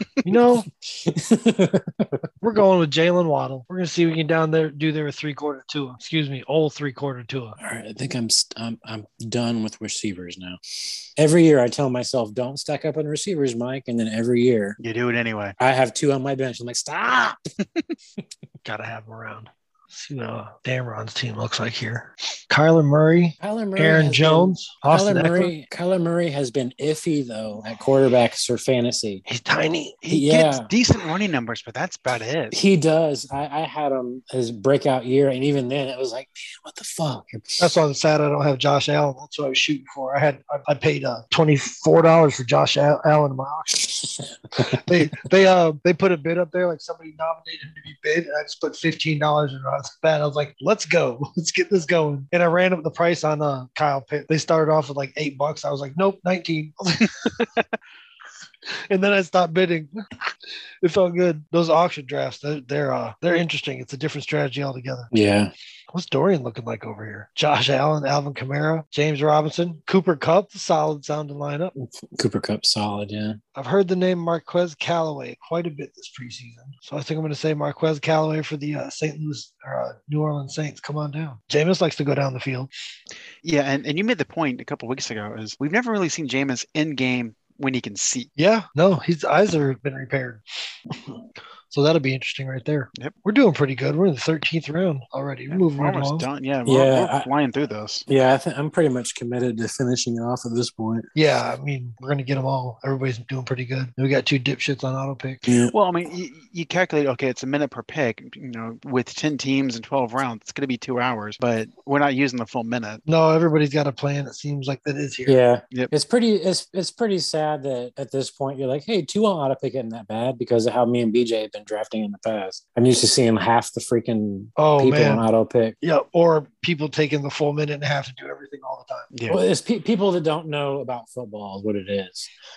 You know, we're going with Jalen Waddle. We're gonna see if we can down there do their three quarter Tua. Excuse me, old three quarter Tua. All right, I think I'm, st- I'm I'm done with receivers now. Every year I tell myself don't stack up on receivers, Mike, and then every year You do it anyway. I have two on my bench. I'm like, stop. Gotta have him around. See what Damron's team looks like here. Kyler Murray, Kyler Murray has Aaron been- Jones, Austin Kyler Eckler. Murray, Kyler Murray has been iffy though at quarterbacks for fantasy. He's tiny. He gets Yeah. decent running numbers, but that's about it. He does. I, I had him his breakout year, and even then, it was like, man, what the fuck? That's why I'm sad I don't have Josh Allen. That's what I was shooting for. I had I, I paid uh, twenty four dollars for Josh Al- Allen in my auction. they they uh they put a bid up there like somebody nominated him to be bid. And I just put fifteen dollars in right off the bat. I was like, let's go, let's get this going. And I ran up the price on uh Kyle Pitt. They started off with like eight bucks. I was like, nope, nineteen. And then I stopped bidding. It felt good. Those auction drafts, they're they're, uh, they're interesting. It's a different strategy altogether. Yeah. What's Dorian looking like over here? Josh Allen, Alvin Kamara, James Robinson, Cooper Cup, solid sounding lineup. Cooper Cup solid. Yeah. I've heard the name Marquez Callaway quite a bit this preseason. So I think I'm going to say Marquez Callaway for the uh, St. Louis or uh, New Orleans Saints. Come on down. Jameis likes to go down the field. Yeah, and, and you made the point a couple weeks ago is we've never really seen Jameis in game when he can see. Yeah, no, his eyes have been repaired. so that'll be interesting right there. Yep. We're doing pretty good. We're in the 13th round already. We're moving We're right almost along. done. Yeah, we're, Yeah, we're I- flying through this. Yeah. I think I'm pretty much committed to finishing it off at this point. Yeah, I mean, we're going to get them all. Everybody's doing pretty good. And we got two dipshits on auto pick. Yeah. Well, I mean, you, you calculate okay, it's a minute per pick. You know, with ten teams and twelve rounds, it's going to be two hours. But we're not using the full minute. No, everybody's got a plan. It seems like that is here. Yeah. Yep. It's pretty it's it's pretty sad that at this point you're like, hey, Tua ought to pick isn't that bad because of how me and BJ have been drafting in the past. I'm used to seeing half the freaking Oh people man, on auto pick. yeah. Or people taking the full minute and have to do everything all the time. Yeah. Well, it's pe- people that don't know about football is what it is.